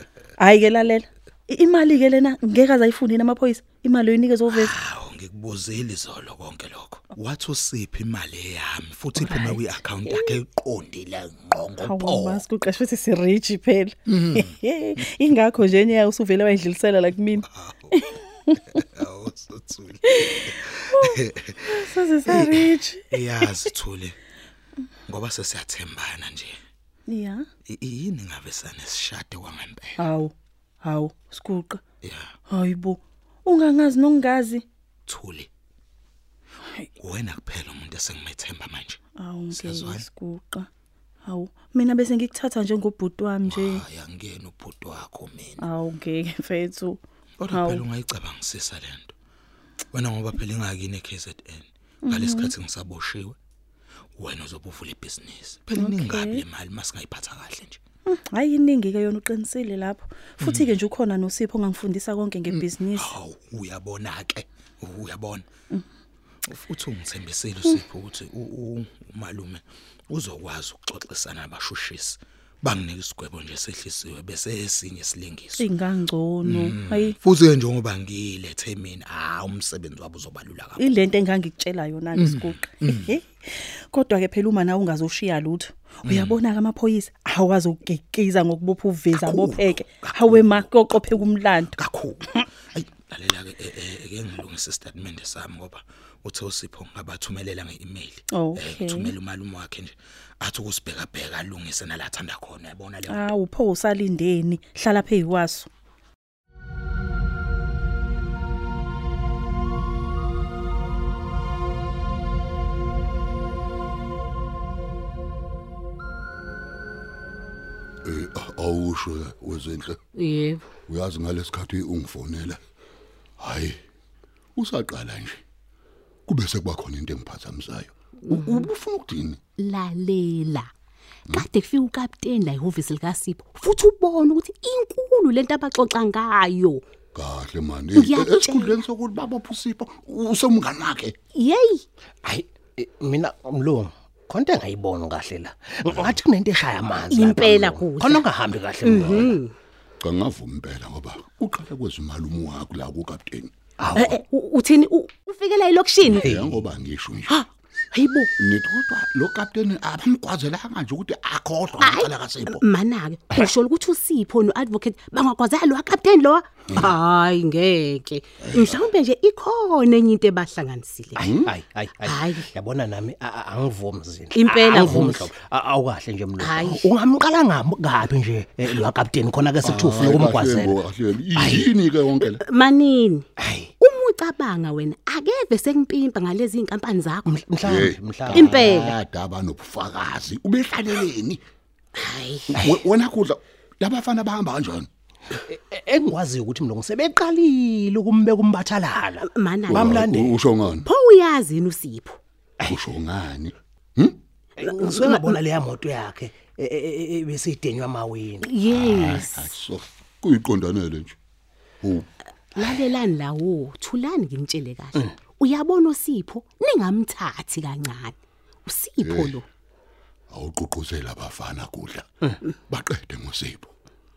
Hayi ke lalela. I- Imali ke lena ngeke azayifuni namaphoyisa. Imali oyinikeza uvezi. Hawu ngikubuzeli zolo konke lokho. Wathi usiphi imali eyami futhi iphume kwi-account yakhe eqondile ngqongo Hawu pho. Mm-hmm. masku qasho ukuthi sirich phela. Ingakho nje nje usuvele wayidlilisela la kimi. Hawu sothule. Saze sarich. Iyazi thule. Ngoba sesiyathembana nje. Yeah. I- i- Yini ngabe sanesishade kwangempela. Hawu. Hawu skuqa. Yeah, Hayibo. Ungangazi nongazi. thule. Wena kuphela umuntu esengimethemba manje. Hawu Siyazwana. ngeke skuqa. Hawu mina bese ngikuthatha njengobhuti wami nje. Hayi angena ubhuti wakho mina. Hawu ngeke mfethu. Kodwa phela ungayicabangisisa lento. Wena ngoba phela ingakini eKZN. Ngalesikhathi ngisaboshiwe. Wena uzobuvula ibhizinisi. Phela ningabi imali masingayiphatha kahle nje. Hayi Hmm, iningi ke yona uqinisile lapho. Futhi ke nje ukhona noSipho ongangifundisa konke ngebusiness. Hawu uyabona ke. Uyabona. Futhi ungithembisile usipho ukuthi u- u- umalume uzokwazi ukuxoxisana nabashushisi. Banginike isigwebo nje sehlisiwe bese esinye silingiswe. Mm. Ingangcono. Hayi Futhi ke njengoba ngilethe mina, ah umsebenzi wabo uzobalula kakhulu. ilento engangikutshela yona Mm. isiguqa kodwa ke phela uma nawe ungazoshiya lutho Mm. uyabona ke amaphoyisa awazogekiza ngokubopha uveza Kakhulu, bopheke kakhulu. hawe makoqopheka umlando kakhulu ayi lalela ke ngilungisa istatement sami ngoba uthe usipho ngabathumelela nge-email Okay. uthumela umalume wakhe nje athi ukusibhekabheka alungise nalathanda khona yabona leyo Ah upho usalindeni hlala phezu kwaso eh awusho wezenhle yebo uyazi ngalesikhathi ungifonela hayi usaqala nje kube sekuba khona into engiphazamisayo U- ubufuna ukuthini lalela kade kufika ukapteni la ihhovisi likasipho futhi ubone ukuthi inkulu lento abaxoxa ngayo kahle mani Ngiyakutshela. esikhundleni sokuthi baba phusipho usomngane wakhe yeyi hayi eh, mina mlungu khona into engayiboni kahle la ngathi kunento eshaya amanzi Impela lapha, Mlungu. kuhle. khona ungahambi kahle mlungu cha ngavuma impela ngoba uqala kwezimali umwakho la kukapteni Eh, eh, u- uthini U- ufikela elokishini yangoba ngisho nje hayibo nithi kodwa lo kapteni abamgwazelanga nje ukuthi akhohlwa ngicela kasipho Mm. mana-ke usho ukuthi usipho no-advocate bangagwazela lowa kapteni lowa hayi ngeke mhlawumbe nje ikhona enye into ebahlanganisile hayi hayi Hayi. hayi yabona nami a- a- angivumi zinhle Impela angivumi kuhle. hlobo A- awukahle nje mlungu Hayi. ungamqala ngabi kabi nje eh, lo kapteni khona ke sekuthi Ah, ufuna ukumgwazela yini ke yonke la manini hayi uma ucabanga wena akeve sekumpimpa ngalezi iy'nkampani zakho Hey, mhlawumbe mhlawumbe Impela. Kade abanobufakazi ubehlaleleni hayi We- wena kudla labafana bahamba kanjani E- engikwaziyo ukuthi mlungu sebeqalile ukumbeka umbathalala Mana-ke. bamlandela U- usho ngani pho uyazi yini usipho usho ngani Eh, ngisuke ngabona leya moto yakhe e- e- e- e- bese idenywa amawindi yes aso kuyiqondanele nje Oh, lalelani lawo thulani ngimtshele kahle uyabona usipho ningamthathi kancane usipho lo awuququzela abafana kudla baqede ngosipho